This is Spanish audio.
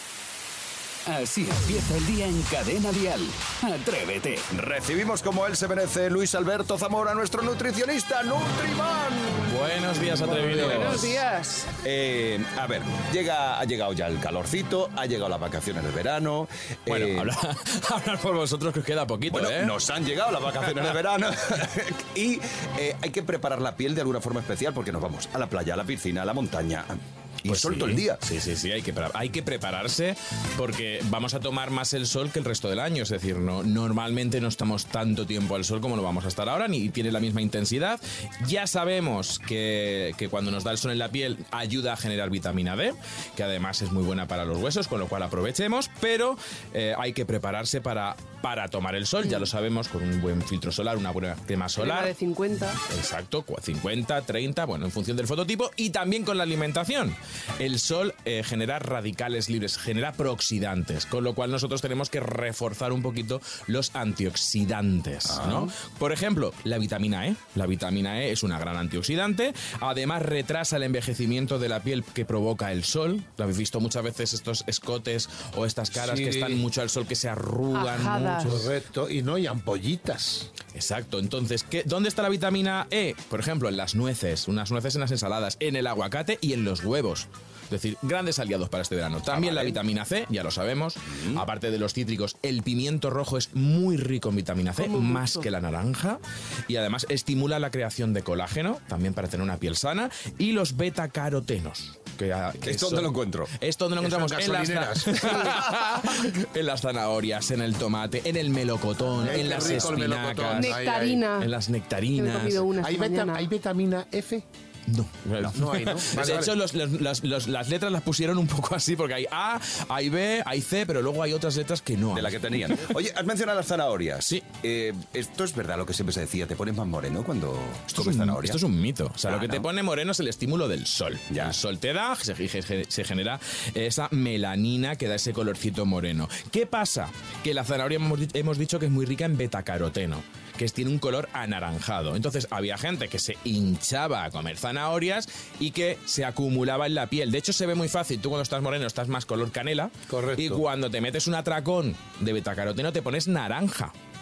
Así empieza el día en cadena Dial. Atrévete. Recibimos como él se merece Luis Alberto Zamora, nuestro nutricionista, Nutriman. Buenos días, atrevidos. Buenos días. Eh, a ver, llega, ha llegado ya el calorcito, ha llegado las vacaciones de verano. Bueno, eh, hablar, hablar por vosotros que os queda poquito, bueno, ¿eh? nos han llegado las vacaciones de verano y eh, hay que preparar la piel de alguna forma especial porque nos vamos a la playa, a la piscina, a la montaña y Pues sol sí, todo el día. Sí, sí, sí, hay que, pre- hay que prepararse porque vamos a tomar más el sol que el resto del año. Es decir, no, normalmente no estamos tanto tiempo al sol como lo vamos a estar ahora, ni tiene la misma intensidad. Ya sabemos que, que cuando nos da el sol en la piel ayuda a generar vitamina D, que además es muy buena para los huesos, con lo cual aprovechemos, pero eh, hay que prepararse para, para tomar el sol, ya lo sabemos, con un buen filtro solar, una buena crema Crema solar. de 50. Exacto, cua- 50, 30, bueno, en función del fototipo y también con la alimentación. El sol eh, genera radicales libres, genera prooxidantes, con lo cual nosotros tenemos que reforzar un poquito los antioxidantes, ¿no? Por ejemplo, la vitamina E. La vitamina E es una gran antioxidante, además retrasa el envejecimiento de la piel que provoca el sol. Lo habéis visto muchas veces estos escotes o estas caras Sí. que están mucho al sol, que se arrugan Ajadas. mucho. Correcto. Y no, y ampollitas. Exacto. Entonces, ¿qué, ¿dónde está la vitamina E? Por ejemplo, en las nueces, unas nueces en las ensaladas, en el aguacate y en los huevos. Es decir, grandes aliados para este verano. Ah, También la vitamina C, ya lo sabemos. Mm. Aparte de los cítricos, el pimiento rojo es muy rico en vitamina C, más que la naranja. Y además estimula la creación de colágeno, también para tener una piel sana. Y los beta-carotenos. Que, ah, que ¿Esto son- dónde lo encuentro? Esto donde lo Eso en encontramos. las, en las zanahorias, en el tomate, en el melocotón, Ay, qué en las rico el melocotón. espinacas. Ay, ay. Nectarina. En las Me he nectarinas. comido una ¿Hay, esta veta- mañana. ¿Hay vitamina F? No, no hay, ¿no? Vale, de hecho, vale. los- los- los- los- las letras las pusieron un poco así, porque hay A, hay B, hay C, pero luego hay otras letras que no. De la hay. que tenían. Oye, has mencionado las zanahorias. Sí. Eh, esto es verdad lo que siempre se decía, te pones más moreno cuando Esto es, comes un, zanahoria. esto es un mito. O sea, Ah, lo que te ¿no? pone moreno es el estímulo del sol. Ya. El sol te da, se, ge- se genera esa melanina que da ese colorcito moreno. ¿Qué pasa? Que la zanahoria hemos, di- hemos dicho que es muy rica en betacaroteno, que es- tiene un color anaranjado. Entonces había gente que se hinchaba a comer zanahorias y que se acumulaba en la piel. De hecho, se ve muy fácil. Tú cuando estás moreno estás más color canela. Correcto. Y cuando te metes un atracón de betacaroteno te pones naranja.